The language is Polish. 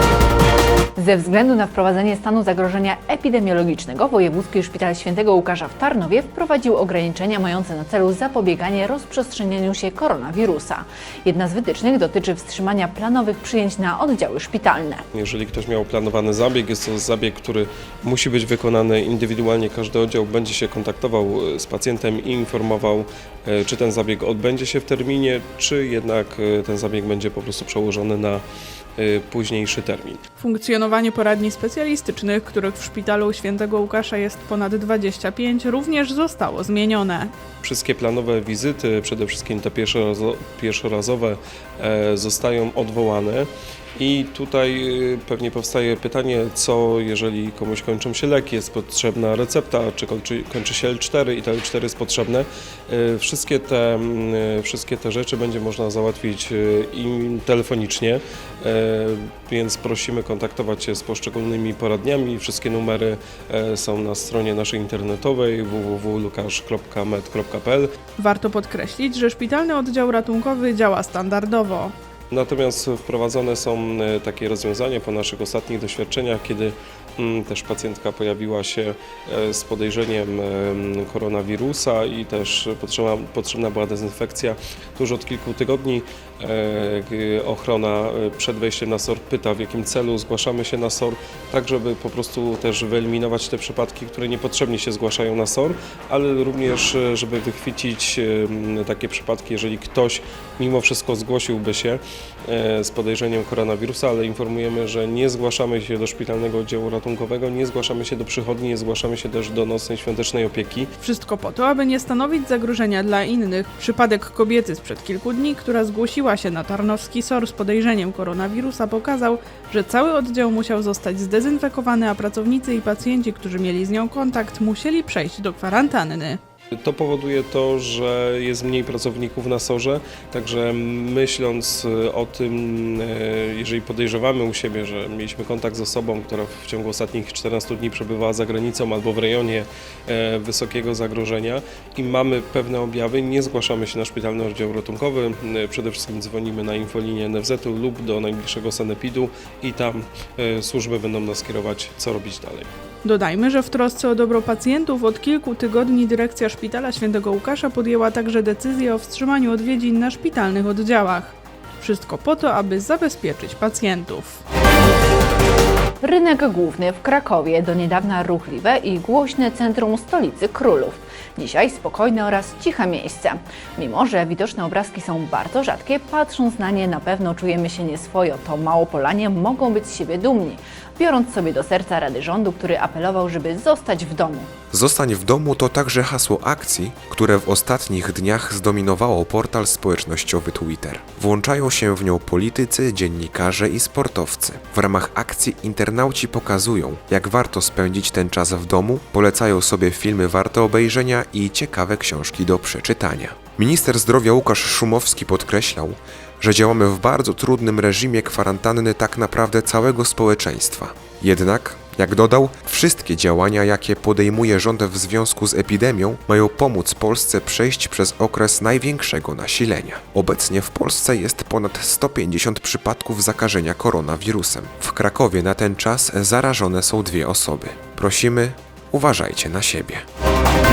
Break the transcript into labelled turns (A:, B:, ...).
A: Ze względu na wprowadzenie stanu zagrożenia epidemiologicznego Wojewódzki Szpital Świętego Łukasza w Tarnowie wprowadził ograniczenia mające na celu zapobieganie rozprzestrzenianiu się koronawirusa. Jedna z wytycznych dotyczy wstrzymania planowych przyjęć na oddziały szpitalne.
B: Jeżeli ktoś miał planowany zabieg, jest to zabieg, który musi być wykonany indywidualnie. Każdy oddział będzie się kontaktował e, z pacjentem i informował, e, czy ten zabieg odbędzie się w terminie, czy jednak e, ten zabieg będzie po prostu przełożony na późniejszy termin.
C: Funkcjonowanie poradni specjalistycznych, których w szpitalu Świętego Łukasza jest ponad 25, również zostało zmienione.
B: Wszystkie planowe wizyty, przede wszystkim te pierwszorazo- pierwszorazowe, e, zostają odwołane. I tutaj e, pewnie powstaje pytanie, co jeżeli komuś kończą się leki, jest potrzebna recepta, czy kończy, kończy się L4 i to L4 jest potrzebne. E, Wszystkie te, mm, e, wszystkie te rzeczy będzie można załatwić im telefonicznie, więc prosimy kontaktować się z poszczególnymi poradniami. Wszystkie numery są na stronie naszej internetowej www.lukasz.med.pl.
C: Warto podkreślić, że szpitalny oddział ratunkowy działa standardowo.
B: Natomiast wprowadzone są e, takie rozwiązania po naszych ostatnich doświadczeniach, kiedy też pacjentka pojawiła się e, z podejrzeniem em, koronawirusa i też potrzebna, potrzebna była dezynfekcja. Tu już od kilku tygodni e, ochrona e, przed wejściem na SOR pyta w jakim celu zgłaszamy się na SOR, tak żeby po prostu też wyeliminować te przypadki, które niepotrzebnie się zgłaszają na SOR, ale również żeby wychwycić takie przypadki, jeżeli ktoś mimo wszystko zgłosiłby się z podejrzeniem koronawirusa, ale informujemy, że nie zgłaszamy się do szpitalnego oddziału ratunkowego, nie zgłaszamy się do przychodni, nie zgłaszamy się też do nocnej świątecznej opieki.
C: Wszystko po to, aby nie stanowić zagrożenia dla innych. Przypadek kobiety sprzed kilku dni, która zgłosiła się na tarnowski SOR z podejrzeniem koronawirusa, pokazał, że cały oddział musiał zostać zdezynfekowany, a pracownicy i pacjenci, którzy mieli z nią kontakt, musieli przejść do kwarantanny.
B: To powoduje to, że jest mniej pracowników na sorze, także myśląc e, o tym, e, jeżeli podejrzewamy u siebie, że mieliśmy kontakt z osobą, która w ciągu ostatnich 14 dni przebywała za granicą albo w rejonie e, wysokiego zagrożenia i mamy pewne objawy, nie zgłaszamy się na szpitalny oddział ratunkowy, przede wszystkim dzwonimy na infolinię NFZ-u lub do najbliższego sanepidu i tam służby będą nas kierować, co robić dalej.
C: Dodajmy, że w trosce o dobro pacjentów od kilku tygodni dyrekcja Szpitala Świętego Łukasza podjęła także decyzję o wstrzymaniu odwiedzin na szpitalnych oddziałach. Wszystko po to, aby zabezpieczyć pacjentów.
A: Rynek główny w Krakowie, do niedawna ruchliwe i głośne centrum stolicy królów. Dzisiaj spokojne oraz ciche miejsce. Mimo, że widoczne obrazki są bardzo rzadkie, patrząc na nie na pewno czujemy się nieswojo, to Małopolanie mogą być z siebie dumni, biorąc sobie do serca rady rządu, który apelował, żeby zostać w domu.
D: Zostań w domu to także hasło akcji, które w ostatnich dniach zdominowało portal społecznościowy Twitter. Włączają się w nią politycy, dziennikarze i sportowcy. W ramach akcji internauci pokazują, jak warto spędzić ten czas w domu, polecają sobie filmy warte obejrzenia i ciekawe książki do przeczytania. Minister zdrowia Łukasz Szumowski podkreślał, że działamy w bardzo trudnym reżimie kwarantanny tak naprawdę całego społeczeństwa. Jednak, jak dodał, wszystkie działania, jakie podejmuje rząd w związku z epidemią, mają pomóc Polsce przejść przez okres największego nasilenia. Obecnie w Polsce jest ponad 150 przypadków zakażenia koronawirusem. W Krakowie na ten czas zarażone są dwie osoby. Prosimy, uważajcie na siebie.